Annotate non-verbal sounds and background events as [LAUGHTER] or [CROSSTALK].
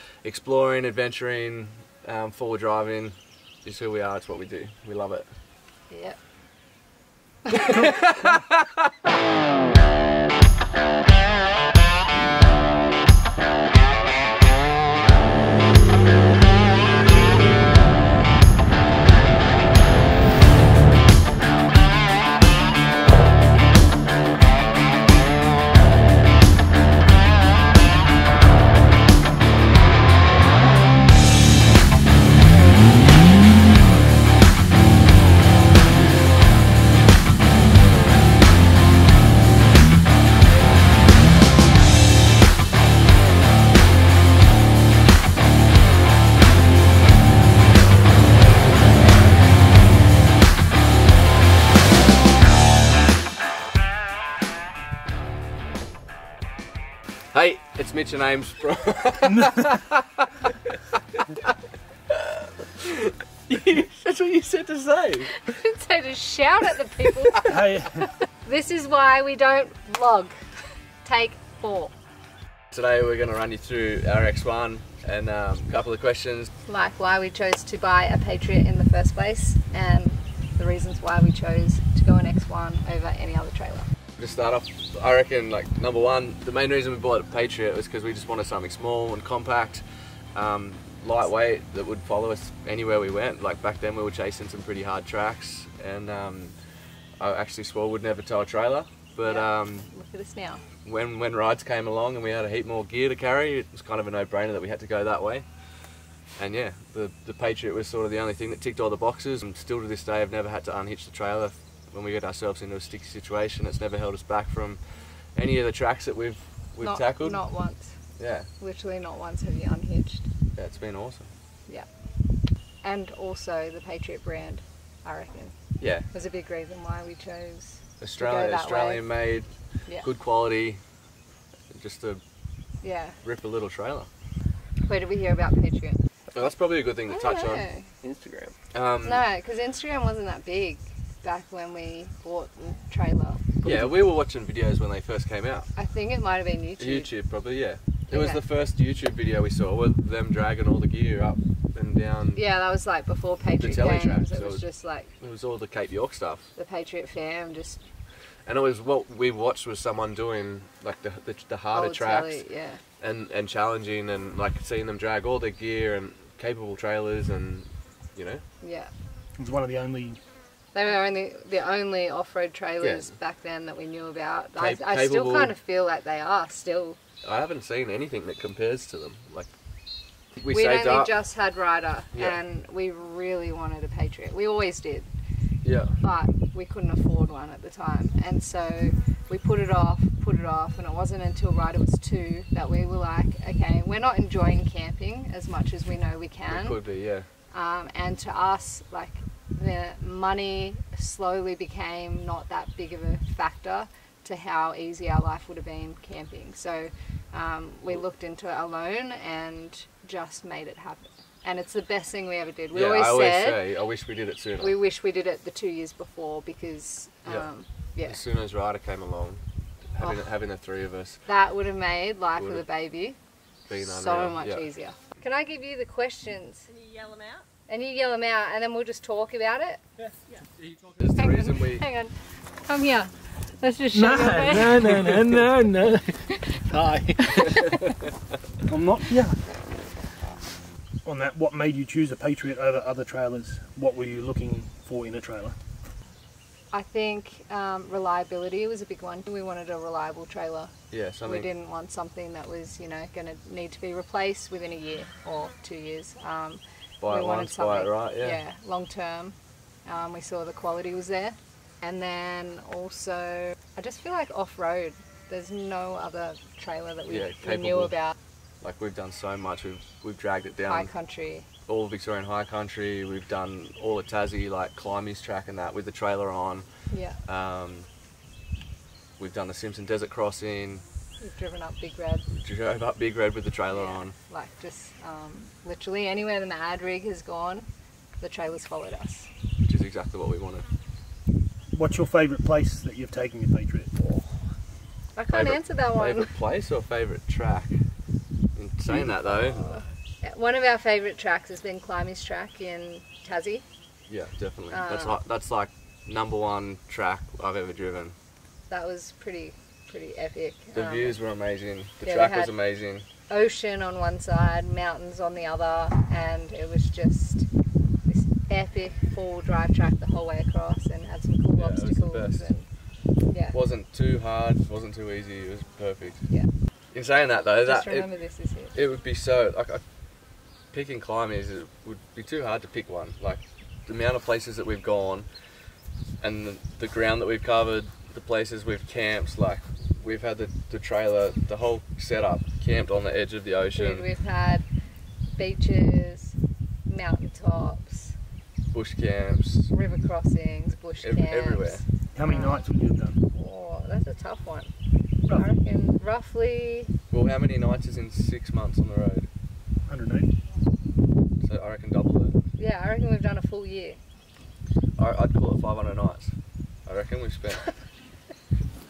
Exploring, adventuring, um, forward driving is who we are, it's what we do. We love it. Yep. [LAUGHS] [LAUGHS] it's Mitch and Ames from... [LAUGHS] That's what you said to say. [LAUGHS] so to shout at the people. Hey, this is why we don't vlog. Take four. Today we're going to run you through our X1 and um, a couple of questions. Like why we chose to buy a Patriot in the first place and the reasons why we chose to go an X1 over any other trailer. To start off, I reckon like number one, the main reason we bought a Patriot was because we just wanted something small and compact, um, lightweight that would follow us anywhere we went. Like back then we were chasing some pretty hard tracks and um, I actually swore we'd never tow a trailer. But Yeah. um, Look at this now. when, when rides came along and we had a heap more gear to carry, it was kind of a no-brainer that we had to go that way. And yeah, the, the Patriot was sort of the only thing that ticked all the boxes and still to this day I've never had to unhitch the trailer when we get ourselves into a sticky situation. It's never held us back from any of the tracks that we've we've not, tackled. Not once. Yeah, Literally not once have you unhitched. yeah, it's been awesome. Yeah. And also the Patriot brand, I reckon, Yeah, was a big reason why we chose. Australia, that way. Australian made, Yeah. good quality, just to Yeah. rip a little trailer. Where did we hear about Patriot? Well, that's probably a good thing to don't touch on. Instagram. Um, No, because Instagram wasn't that big back when we bought the trailer. Yeah, we were watching videos when they first came out. I think it might have been YouTube. YouTube, probably, yeah. It was the first YouTube video we saw with them dragging all the gear up and down. Yeah, that was like before Patriot telly Games. track, it was it- just like It was all the Cape York stuff. the Patriot fam, just And it was what we watched was someone doing like the, the, the harder old tracks telly, yeah. and, and challenging and like seeing them drag all their gear and capable trailers and, you know. Yeah. it was one of the only. They were only the only off-road trailers back then that we knew about. I, Cap- I still capable- kind of feel like they are still. I haven't seen anything that compares to them. Like, we We'd saved only up. just had Ryder, Yeah. and we really wanted a Patriot. We always did. Yeah. but we couldn't afford one at the time. And so we put it off, put it off, and it wasn't until Ryder was two that we were like, okay, we're not enjoying camping as much as we know we It can. could be, yeah. Um, and to us, like, the money slowly became not that big of a factor to how easy our life would have been camping. So um, we looked into it alone and just made it happen. And it's the best thing we ever did. We yeah, always I always said say, I wish we did it sooner. we wish we did it the two years before because Yeah. um, yeah, As soon as Ryder came along, having, Oh. having the three of us that would have made life with a baby so much yeah. easier. Can I give you the questions Can you yell them out? And you yell them out and then we'll just talk about it? There's the Hang reason on, we. hang on. Come here. Let's just show No, your no, no, no, no, no. Hi. [LAUGHS] I'm not here. On that, what made you choose a Patriot over other trailers? What were you looking for in a trailer? I think um, reliability was a big one. We wanted a reliable trailer. Yeah, We didn't want something that was, you know, going to need to be replaced within a year or two years. Um, Buy we it wanted once, buy it something, right, yeah. long term. Um, we saw the quality was there, and then also I just feel like off road. There's no other trailer that we, Yeah, we knew about. Like we've done so much. We've we've dragged it down. High country. all Victorian High Country. We've done all the Tassie like Climies track and that with the trailer on. Yeah. Um, we've done the Simpson Desert Crossing. We've driven up Big Red. Drove up Big Red with the trailer Yeah. on. Like just um, literally anywhere the Mad Rig has gone, the trailers followed us. which is exactly what we wanted. What's your favourite place that you've taken your Patriot? I can't Favourite- answer that one. Favorite place or favorite track? In saying that though, One of our favourite tracks has been Climies Track in Tassie. yeah, definitely. that's Uh, like that's like number one track I've ever driven. That was pretty pretty epic. The Um, views were amazing. The yeah, track was amazing. ocean on one side, mountains on the other, and it was just this epic four drive track the whole way across, and had some cool Yeah, it obstacles. best. And yeah, wasn't too hard. wasn't too easy. It was perfect. Yeah. In saying that though, just that it, this is it. it would be so like picking climbers it would be too hard to pick one. Like the amount of places that we've gone, and the, the ground that we've covered, the places we've camped. Like we've had the, the trailer, the whole setup camped on the edge of the ocean, Dude, we've had beaches, mountain tops, bush camps. river crossings, bush Ev- camps. everywhere. How many um, nights would you have done? Oh, that's a tough one. I Roughly reckon roughly Well, how many nights is in six months on the road? 180. So I reckon double it. yeah, I reckon we've done a full year. I, I'd call it 500 nights. I reckon we've spent [LAUGHS]